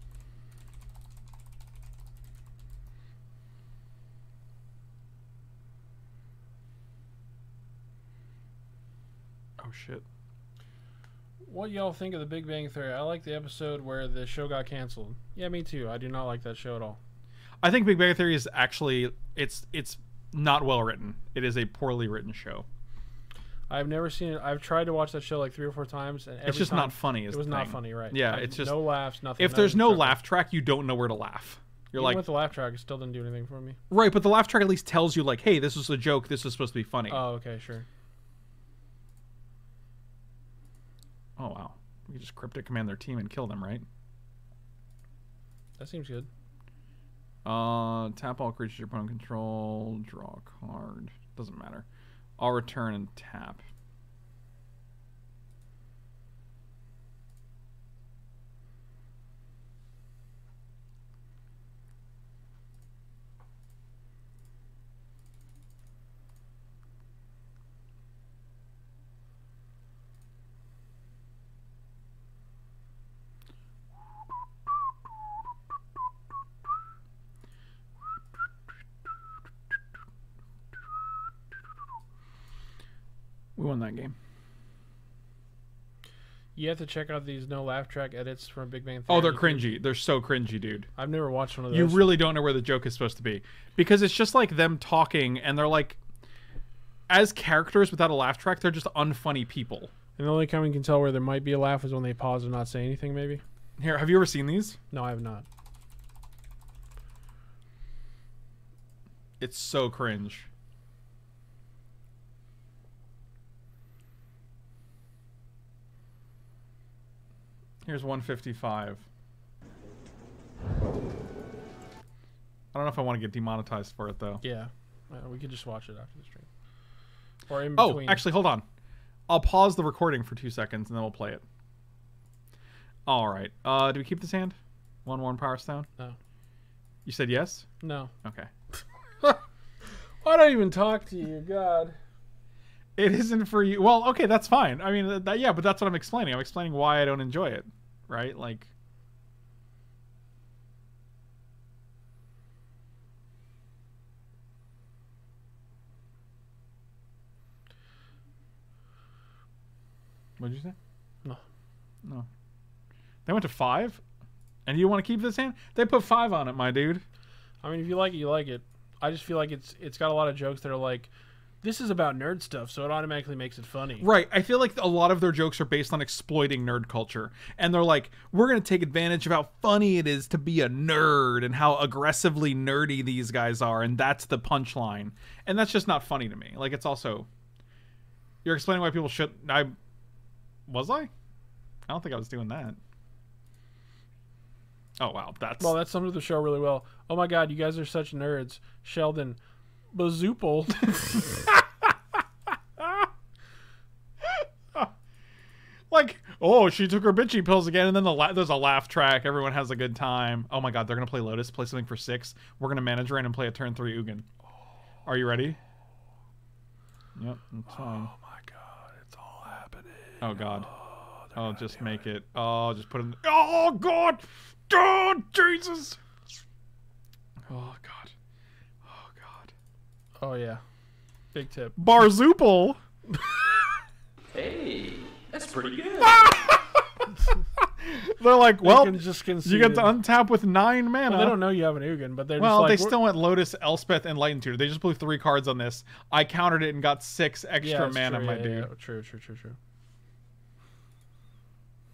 Shit. What y'all think of the Big Bang Theory? I like the episode where the show got canceled. Yeah, me too. I do not like that show at all. I think Big Bang Theory is actually it's it's not well written. It is a poorly written show. I've never seen it. I've tried to watch that show like three or four times, and every It's just not funny. It was not thing. funny, right? Yeah, it's just no laughs, nothing. if there's no laugh track, you don't know where to laugh. You're Even like with the laugh track, it still didn't do anything for me. right, but the laugh track at least tells you like, hey, this is a joke. This is supposed to be funny. Oh, okay, sure. Oh wow, We can just cryptic command their team and kill them, right? That seems good. Uh, tap all creatures your opponent control. Draw a card. Doesn't matter. I'll return and tap. We won that game. You have to check out these no laugh track edits from Big Bang Theory. Oh, they're cringy. They're so cringy, dude. I've never watched one of those. You really don't know where the joke is supposed to be because it's just like them talking, and they're like, as characters without a laugh track, they're just unfunny people. and the only time we can tell where there might be a laugh is when they pause and not say anything. Maybe. Here, have you ever seen these? No, I have not. It's so cringe. Here's 155. I don't know if I want to get demonetized for it though. Yeah, uh, we could just watch it after the stream. Or in between. Oh, between. actually, hold on. I'll pause the recording for two seconds and then we'll play it. All right. Uh, do we keep this hand? One one power stone. No. You said yes. No. Okay. Why don't I even talk to you? God. It isn't for you. Well, okay, that's fine. I mean, that, yeah, but that's what I'm explaining. I'm explaining why I don't enjoy it, right? Like, what did you say? No. No. They went to five, and you want to keep this hand? They put five on it, my dude. I mean, if you like it, you like it. I just feel like it's it's got a lot of jokes that are like, this is about nerd stuff, so it automatically makes it funny. Right. I feel like a lot of their jokes are based on exploiting nerd culture. And they're like, we're going to take advantage of how funny it is to be a nerd and how aggressively nerdy these guys are. And that's the punchline. And that's just not funny to me. Like, it's also. You're explaining why people should. I. Was I? I don't think I was doing that. Oh, wow. That's. Well, that sums up the show really well. Oh my god, you guys are such nerds. Sheldon, Bazoople. like, oh, she took her bitchy pills again, and then the la- there's a laugh track. Everyone has a good time. Oh my god, they're gonna play Lotus, play something for six. We're gonna mana drain and play a turn three Ugin. Are you ready? Yep, that's oh fine. oh my god, it's all happening. Oh god. Oh, just make it. Oh, just put it. In- oh god. Oh Jesus. Oh god. Oh. Yeah, big tip. Barzoople. Hey, that's pretty good. They're like, well, can just you concede get to untap with nine mana. Well, they don't know you have an Ugin, but they're Well, just like, they still went Lotus, Elspeth, and Lightning Tutor. They just blew three cards on this. I countered it and got six extra it's mana, true, my yeah, dude. yeah, True, true, true, true.